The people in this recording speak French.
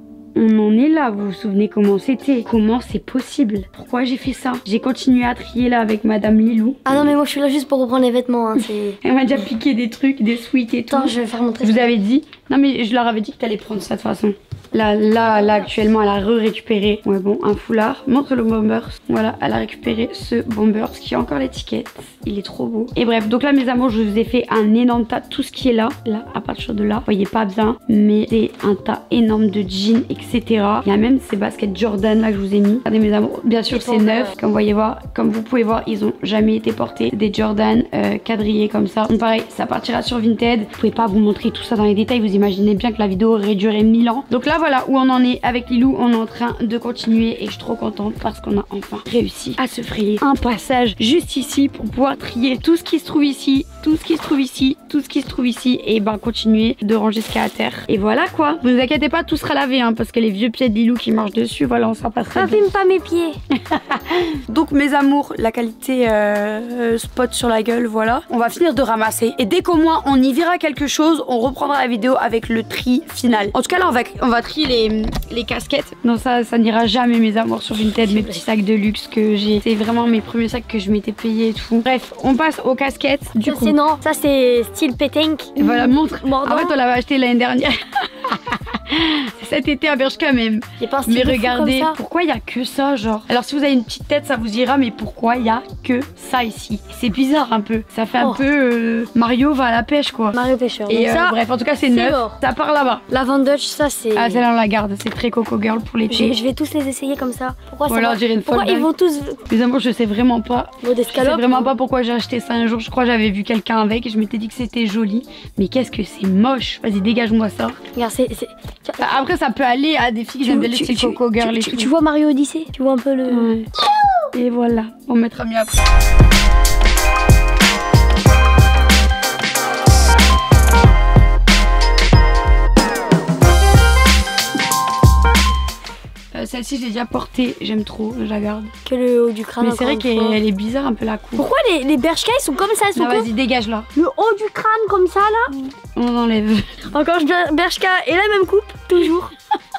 On en est là, vous vous souvenez comment c'était Comment c'est possible Pourquoi j'ai fait ça? J'ai continué à trier là avec Madame Lilou. Ah non mais moi je suis là juste pour reprendre les vêtements. Hein, Elle m'a déjà piqué des trucs, des sweats et tout. Attends, je vais faire mon Je vous avais dit? Non mais je leur avais dit que t'allais prendre ça de toute façon. Là, là, là, actuellement, elle a re-récupéré, ouais bon, un foulard. Montre le bombers. Voilà, elle a récupéré ce bombers qui a encore l'étiquette. Il est trop beau. Et bref, donc là, mes amours, je vous ai fait un énorme tas. Tout ce qui est là, là, à partir de là, vous voyez pas bien, mais c'est un tas énorme de jeans, etc. Il y a même ces baskets Jordan là que je vous ai mis. Regardez, mes amours, bien sûr, c'est neuf. Comme vous voyez voir, comme vous pouvez voir, ils ont jamais été portés. Des Jordan euh, quadrillés comme ça. Donc pareil, ça partira sur Vinted. Vous pouvez pas vous montrer tout ça dans les détails. Vous imaginez bien que la vidéo aurait duré 1000 ans. Donc là, voilà où on en est avec Lilou. On est en train de continuer et je suis trop contente parce qu'on a enfin réussi à se frayer un passage juste ici pour pouvoir trier tout ce qui se trouve ici, tout ce qui se trouve ici, tout ce qui se trouve ici et ben continuer de ranger ce qu'il y a à terre. Et voilà quoi. Vous inquiétez pas, tout sera lavé hein, parce que les vieux pieds de Lilou qui marchent dessus, voilà, on s'en passera. Ça pas mes pieds. Donc mes amours, la qualité euh, spot sur la gueule, voilà. On va finir de ramasser et dès qu'au moins on y verra quelque chose, on reprendra la vidéo avec le tri final. En tout cas là, on va, on va trier les, les casquettes. Non ça, ça n'ira jamais mes amours sur Vinted, mes petits sacs de luxe que j'ai. C'est vraiment mes premiers sacs que je m'étais payé et tout. Bref, on passe aux casquettes. Du ça, c'est non, ça c'est style pétanque. Voilà, montre. En fait, on l'avait acheté l'année dernière. cet été à Berge quand même. mais regardez, pourquoi il y a que ça, genre? Alors si vous avez une petite tête, ça vous ira, mais pourquoi il y a que ça ici? C'est bizarre un peu. Ça fait un oh. peu euh, Mario va à la pêche, quoi. Mario pêcheur. Et euh, bref, en tout cas, c'est neuf. Ça part là-bas. La Van Dutch, ça c'est. Ah, celle-là on la garde. C'est très Coco Girl pour les pieds. Je vais tous les essayer comme ça. Pourquoi voilà, ça une Pourquoi ils vont tous. Les amours, je sais vraiment pas. je sais vraiment pas pourquoi j'ai acheté ça un jour. Je crois que j'avais vu quelqu'un avec et je m'étais dit que c'était joli. Mais qu'est-ce que c'est moche. Vas-y, dégage-moi ça. Regarde, c'est. Après, ça peut aller à des filles qui aiment bien les Coco Girl tu, tu, vois Mario Odyssey Tu vois un peu le. Et voilà, on mettra mieux après. Celle-ci, je l'ai déjà portée, j'aime trop, je la garde. Que le haut du crâne. Mais c'est vrai qu'elle est bizarre un peu la coupe. Pourquoi les, les bershka ils sont comme ça ils sont Vas-y, dégage là. Le haut du crâne comme ça là On enlève. Encore Bershka et la même coupe, toujours.